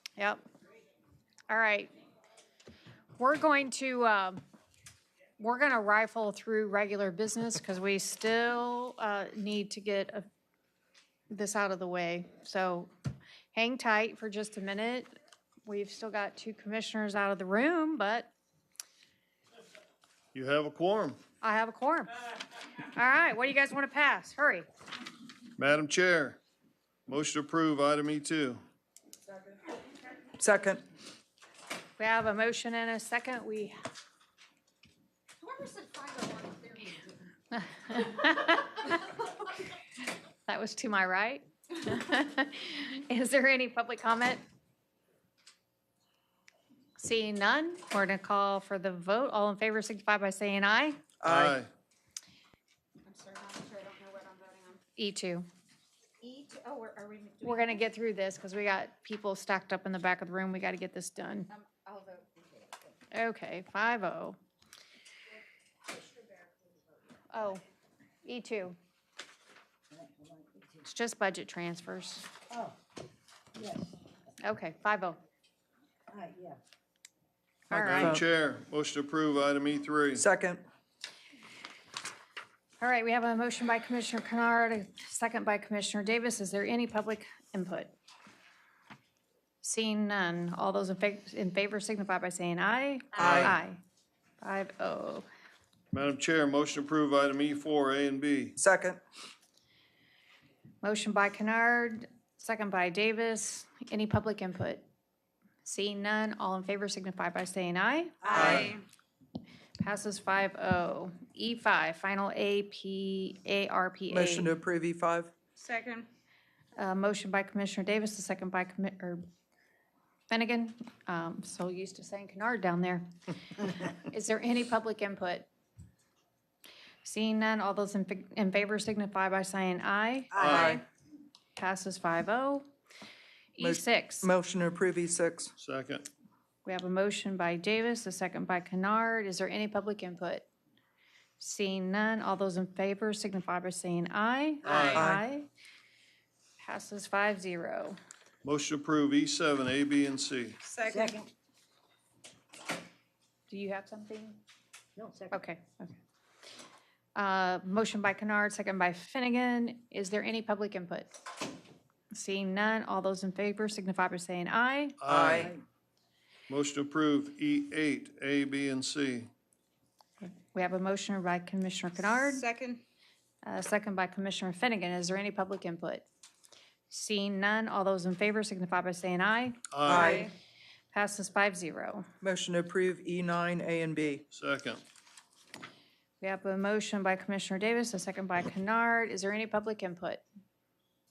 Yep. All right. We're going to, um, we're going to rifle through regular business because we still uh, need to get a- this out of the way. So hang tight for just a minute. We've still got two commissioners out of the room, but You have a quorum. I have a quorum. All right, what do you guys want to pass? Hurry. Madam Chair, motion to approve item E E2. Second. We have a motion and a second. We, Whoever said five oh one clearly didn't. that was to my right. Is there any public comment? Seeing none, we're going to call for the vote. All in favor signify by saying aye. I'm sorry, Madam Chair, I don't know what I'm voting on. E2. E to, oh, we're- are we? do we- We're going to get through this because we got people stacked up in the back of the room. We got to get this done. Um, I'll vote. in favor. Okay, five oh. Oh, E two. It's just budget transfers. Oh, yes, Okay, five oh. hi, yeah. All Madam right, Chair, motion to approve item E E3. Second. all right, we have a motion by Commissioner Kennard, a second by Commissioner Davis. Is there any public input? Seeing none, all those in fa- in favor signify by saying aye. Aye. Aye. Five oh. Madam Chair, motion to approve item E4, A and B. Second. Motion by Kennard, second by Davis. Any public input? Seeing none, all in favor signify by saying aye. Aye. Passes 5-0. E5, final AP, ARPA. Motion to approve E E5. Second. Uh, Motion by Commissioner Davis, a second by Commi- or Finnegan. Um, So used to saying Kennard down there. Is there any public input? Seeing none, all those in fi- in favor signify by saying aye. Aye. Passes oh. E 5-0. E6. Motion to approve E E6. Second. We have a motion by Davis, a second by Kennard. Is there any public input? Seeing none, all those in favor signify by saying aye. Aye. Aye. Passes five zero. Motion to approve E7, A, B, and C. Second. Second, Do you have something? no, second. Okay, okay. Uh, Motion by Kennard, second by Finnegan. Is there any public input? Seeing none, all those in favor signify by saying aye. Motion to approve E8, A, B, and C. We have a motion by Commissioner Kennard. Second. Uh, Second by Commissioner Finnegan. Is there any public input? Seeing none, all those in favor signify by saying aye. Passes 5-0. Motion to approve E9, A and B. Second. We have a motion by Commissioner Davis, a second by Kennard. Is there any public input?